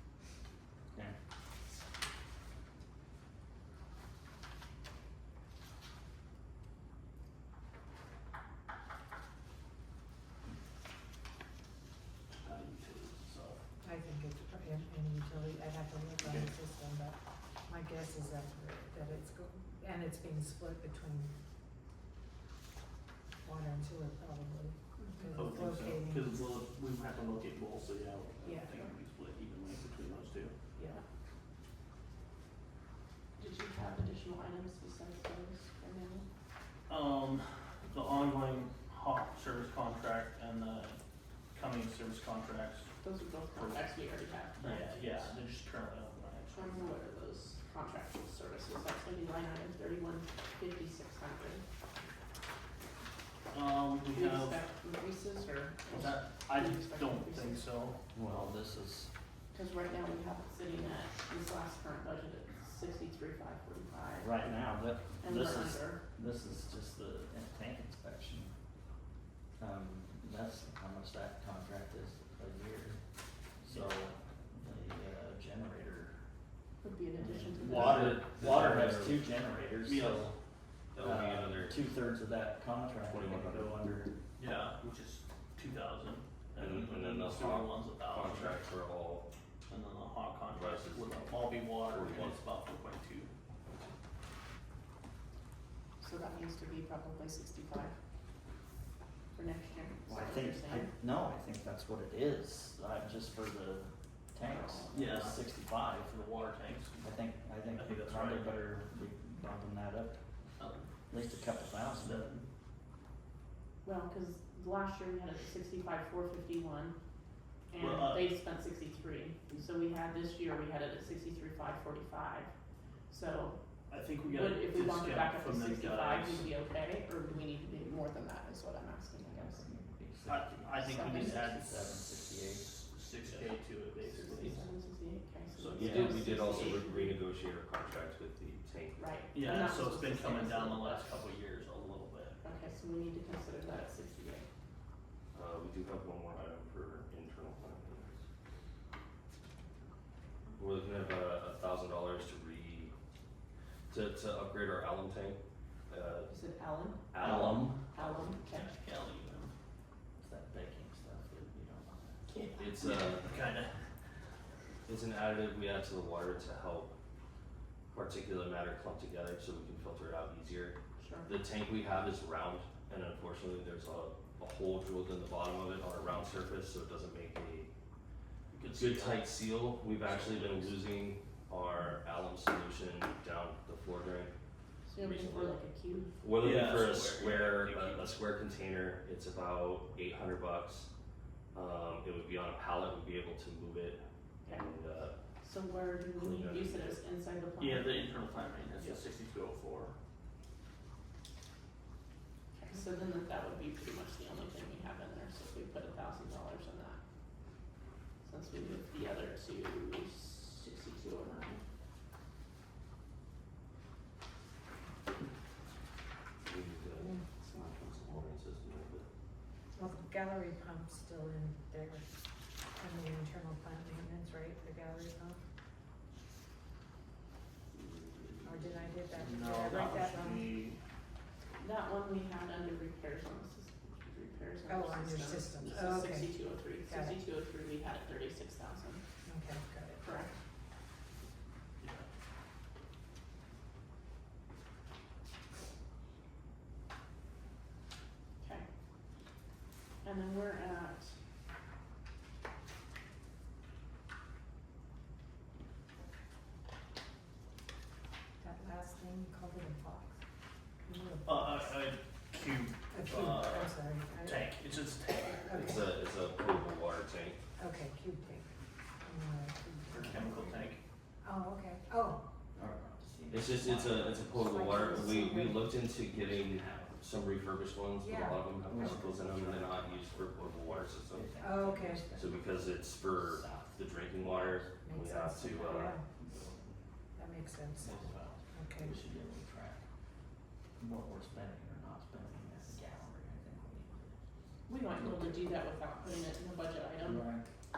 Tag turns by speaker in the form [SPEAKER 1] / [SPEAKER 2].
[SPEAKER 1] in, in utility, I'd have to look on the
[SPEAKER 2] Okay.
[SPEAKER 1] system, but my guess is that, that it's go, and it's being split between water and sewer probably. 'cause
[SPEAKER 2] I would think so,
[SPEAKER 1] locating-
[SPEAKER 2] cause we'll, we would have to locate both, so yeah, I
[SPEAKER 1] Yeah.
[SPEAKER 2] would think it'd be split evenly between those two.
[SPEAKER 1] Yeah,
[SPEAKER 3] Did you have additional items besides those for now?
[SPEAKER 2] Um, the ongoing hot service contract and the coming service contracts,
[SPEAKER 3] Those are both contracts we already have,
[SPEAKER 2] yeah,
[SPEAKER 3] correct?
[SPEAKER 2] yeah, they're just currently on the line.
[SPEAKER 3] Trying to what are those contractual services, that's gonna be line item thirty-one fifty-six hundred.
[SPEAKER 2] Um,
[SPEAKER 3] Do
[SPEAKER 2] we
[SPEAKER 3] you
[SPEAKER 2] have,
[SPEAKER 3] expect increases or?
[SPEAKER 2] that, I
[SPEAKER 3] do you expect
[SPEAKER 2] don't
[SPEAKER 3] increases?
[SPEAKER 2] think so,
[SPEAKER 4] Well, this is,
[SPEAKER 3] Cause right now we have it sitting at, this last current budget at sixty-three five forty-five.
[SPEAKER 4] right now, that,
[SPEAKER 3] And we're
[SPEAKER 4] this is,
[SPEAKER 3] under,
[SPEAKER 4] this is just the tank inspection. Um, that's how much that contract is a year, so the uh, generator.
[SPEAKER 3] would be an addition to that.
[SPEAKER 4] Water,
[SPEAKER 5] The
[SPEAKER 4] water has two
[SPEAKER 5] generator.
[SPEAKER 4] generators,
[SPEAKER 2] Yeah.
[SPEAKER 4] so,
[SPEAKER 5] That would be
[SPEAKER 4] uh,
[SPEAKER 5] another,
[SPEAKER 4] two thirds of that contract would go under,
[SPEAKER 2] yeah, which is two thousand.
[SPEAKER 5] And- and then the
[SPEAKER 2] sewer
[SPEAKER 5] hot
[SPEAKER 2] one's a thousand.
[SPEAKER 5] contracts are all,
[SPEAKER 2] And then the hot contracts
[SPEAKER 5] Prices.
[SPEAKER 2] would all be water, and
[SPEAKER 5] Forty-one.
[SPEAKER 2] it's about four point two.
[SPEAKER 3] So that needs to be probably sixty-five for next year. Is
[SPEAKER 4] well,
[SPEAKER 3] that
[SPEAKER 4] I
[SPEAKER 3] what
[SPEAKER 4] think,
[SPEAKER 3] you're
[SPEAKER 4] I,
[SPEAKER 3] saying?
[SPEAKER 4] no, I think that's what it is, uh, just for the tanks,
[SPEAKER 2] Yeah.
[SPEAKER 4] it's sixty-five.
[SPEAKER 2] For the water tanks,
[SPEAKER 4] I think, I think
[SPEAKER 2] I
[SPEAKER 4] we
[SPEAKER 2] think that's
[SPEAKER 4] probably
[SPEAKER 2] right.
[SPEAKER 4] better be bumping that up
[SPEAKER 2] um,
[SPEAKER 4] at least a couple thousand,
[SPEAKER 2] then
[SPEAKER 3] Well, cause last year we had it at sixty-five, four fifty-one, and
[SPEAKER 2] Well, uh,
[SPEAKER 3] they spent sixty-three, so we had, this year we had it at sixty-three, five forty-five. So,
[SPEAKER 2] I think we gotta
[SPEAKER 3] would, if we bumped it back
[SPEAKER 2] discount
[SPEAKER 3] up to
[SPEAKER 2] from the guys.
[SPEAKER 3] sixty-five, we'd be okay, or do we need to be more than that, is what I'm asking, I guess.
[SPEAKER 2] I, I think we need to add
[SPEAKER 4] Seven, sixty-eight.
[SPEAKER 2] s- Six K to it basically.
[SPEAKER 3] Sixty-seven, sixty-eight, okay,
[SPEAKER 2] So
[SPEAKER 3] so. let's
[SPEAKER 5] we
[SPEAKER 2] Yeah.
[SPEAKER 3] do
[SPEAKER 5] did, we did also
[SPEAKER 3] 68.
[SPEAKER 5] re- renegotiate our contracts with the tank.
[SPEAKER 3] Right. and
[SPEAKER 2] Yeah,
[SPEAKER 3] that
[SPEAKER 2] so
[SPEAKER 3] was
[SPEAKER 2] it's been
[SPEAKER 3] the
[SPEAKER 2] coming
[SPEAKER 3] same
[SPEAKER 2] down the
[SPEAKER 3] as
[SPEAKER 2] last
[SPEAKER 3] last.
[SPEAKER 2] couple of years a little bit.
[SPEAKER 3] Okay, so we need to consider that at sixty-eight.
[SPEAKER 5] Uh, we do have one more item for internal planning. We're looking at about a thousand dollars to re, to, to upgrade our alum tank, uh,
[SPEAKER 3] Is it Allen?
[SPEAKER 4] Alum,
[SPEAKER 3] Allen, okay.
[SPEAKER 2] Cash Kelly,
[SPEAKER 4] it's that baking stuff that you don't want.
[SPEAKER 5] It's uh,
[SPEAKER 2] Kinda.
[SPEAKER 5] it's an additive we add to the water to help particulate matter clump together so we can filter it out easier.
[SPEAKER 3] Sure.
[SPEAKER 5] The tank we have is round, and unfortunately, there's a, a hole drilled in the bottom of it on a round surface, so it doesn't make a
[SPEAKER 2] You could see
[SPEAKER 5] good
[SPEAKER 2] that.
[SPEAKER 5] tight seal. We've actually been losing our alum solution down the floor drain.
[SPEAKER 3] So you're looking for like a cube?
[SPEAKER 5] We're looking
[SPEAKER 2] Yeah,
[SPEAKER 5] for a
[SPEAKER 2] square,
[SPEAKER 5] square,
[SPEAKER 2] yeah, thank
[SPEAKER 5] a,
[SPEAKER 2] you.
[SPEAKER 5] a square container. It's about eight hundred bucks. Um, it would be on a pallet. We'd be able to move it
[SPEAKER 3] Okay.
[SPEAKER 5] and uh,
[SPEAKER 3] So where do we need to use it as inside the plant?
[SPEAKER 2] Yeah, the internal plant maintenance
[SPEAKER 5] Yeah.
[SPEAKER 2] is sixty-two oh four.
[SPEAKER 3] Okay, So then that- that would be pretty much the only thing we have in there, so if we put a thousand dollars in that. Since we moved the other to sixty-two oh nine.
[SPEAKER 5] we need to It's not from some ordering system, but
[SPEAKER 1] well, the gallery pump's still in there, and the internal plant maintenance, right, the gallery pump, or did I did that, did
[SPEAKER 2] No,
[SPEAKER 1] I write
[SPEAKER 2] that
[SPEAKER 1] that wrong?
[SPEAKER 2] would be,
[SPEAKER 3] That one we had under repairs on the system, repairs on
[SPEAKER 1] Oh,
[SPEAKER 3] the system.
[SPEAKER 1] on your system,
[SPEAKER 3] This
[SPEAKER 1] oh,
[SPEAKER 3] is
[SPEAKER 1] okay,
[SPEAKER 3] sixty-two oh three,
[SPEAKER 1] Got it.
[SPEAKER 3] sixty-two oh three, we had it thirty-six thousand,
[SPEAKER 1] okay, got it.
[SPEAKER 3] correct?
[SPEAKER 2] yeah.
[SPEAKER 3] Okay. And then we're at.
[SPEAKER 1] That last thing, you called it a box? You know, a
[SPEAKER 2] Uh,
[SPEAKER 1] box.
[SPEAKER 2] a, a cube,
[SPEAKER 1] A cube,
[SPEAKER 2] uh,
[SPEAKER 1] I'm sorry, I-
[SPEAKER 2] tank, it's just a tank
[SPEAKER 5] it's
[SPEAKER 1] okay,
[SPEAKER 5] a, it's a potable water tank.
[SPEAKER 1] okay, cube tank. Mm, a cube
[SPEAKER 2] or
[SPEAKER 1] tank.
[SPEAKER 2] chemical tank.
[SPEAKER 1] Oh, okay, oh,
[SPEAKER 5] It's just, it's a, it's a potable water, we, we looked into getting some refurbished ones, but a lot of them have chemicals in them and they're not used for potable water systems.
[SPEAKER 1] Oh, okay.
[SPEAKER 5] So because it's for the drinking water, we
[SPEAKER 1] Makes
[SPEAKER 5] have to,
[SPEAKER 1] sense.
[SPEAKER 5] uh,
[SPEAKER 1] Yeah. That makes sense, okay.
[SPEAKER 4] We should be able to track what we're spending or not spending at the gallery, I think we need to.
[SPEAKER 3] We might be able to do that without putting it in the budget item.